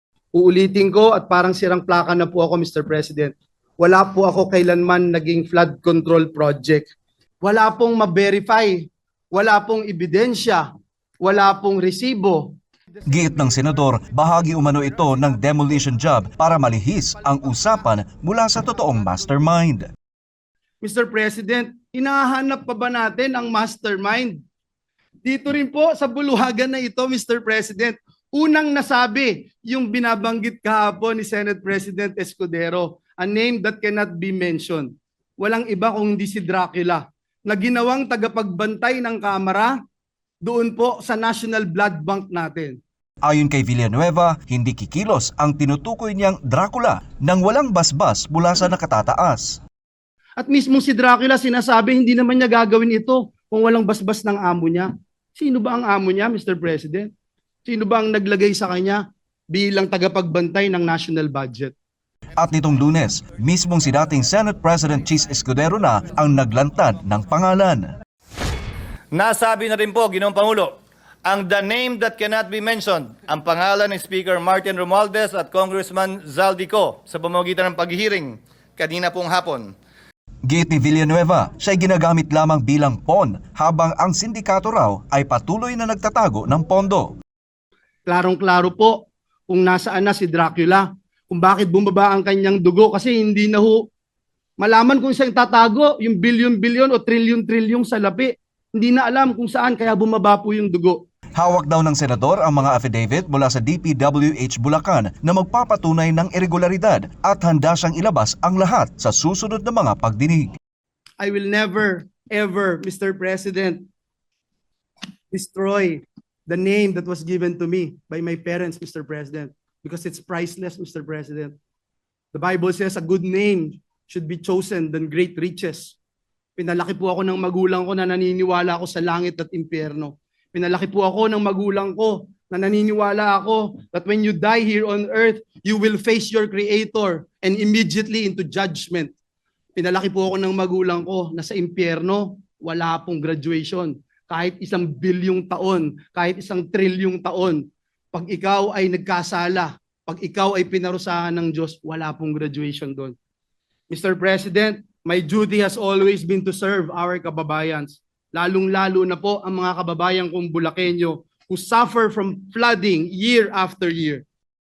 Uulitin ko at parang sirang plaka na po ako, Mr. President. Wala po ako kailanman naging flood control project. Wala pong ma-verify. Wala pong ebidensya. Wala pong resibo. Giit ng senador, bahagi umano ito ng demolition job para malihis ang usapan mula sa totoong mastermind. Mr. President, hinahanap pa ba natin ang mastermind? Dito rin po sa buluhagan na ito, Mr. President, unang nasabi yung binabanggit kahapon ni Senate President Escudero, a name that cannot be mentioned. Walang iba kung hindi si Dracula, na ginawang tagapagbantay ng Kamara doon po sa National Blood Bank natin. Ayon kay Villanueva, hindi kikilos ang tinutukoy niyang Dracula nang walang basbas mula sa nakatataas. At mismo si Dracula sinasabi hindi naman niya gagawin ito kung walang basbas ng amo niya. Sino ba ang amo niya, Mr. President? Sino ba ang naglagay sa kanya bilang tagapagbantay ng national budget? At nitong lunes, mismong si dating Senate President Chis Escudero na ang naglantad ng pangalan. Nasabi na rin po, Ginoong Pangulo, ang the name that cannot be mentioned, ang pangalan ni Speaker Martin Romualdez at Congressman Zaldico sa pamamagitan ng paghihiring kanina pong hapon. Giit ni Villanueva, siya'y ginagamit lamang bilang pon habang ang sindikato raw ay patuloy na nagtatago ng pondo. Klarong-klaro po kung nasaan na si Dracula, kung bakit bumaba ang kanyang dugo kasi hindi na ho malaman kung saan tatago yung bilyon-bilyon o trilyon-trilyon sa lapi. Hindi na alam kung saan kaya bumaba po yung dugo. Hawak daw ng senador ang mga affidavit mula sa DPWH Bulacan na magpapatunay ng irregularidad at handa siyang ilabas ang lahat sa susunod na mga pagdinig. I will never, ever, Mr. President, destroy the name that was given to me by my parents, Mr. President, because it's priceless, Mr. President. The Bible says a good name should be chosen than great riches. Pinalaki po ako ng magulang ko na naniniwala ako sa langit at impyerno. Pinalaki po ako ng magulang ko na naniniwala ako that when you die here on earth, you will face your Creator and immediately into judgment. Pinalaki po ako ng magulang ko na sa impyerno, wala pong graduation. Kahit isang bilyong taon, kahit isang trilyong taon, pag ikaw ay nagkasala, pag ikaw ay pinarusahan ng Diyos, wala pong graduation doon. Mr. President, my duty has always been to serve our kababayans. Lalong-lalo na po ang mga kababayan kong Bulakenyo who suffer from flooding year after year.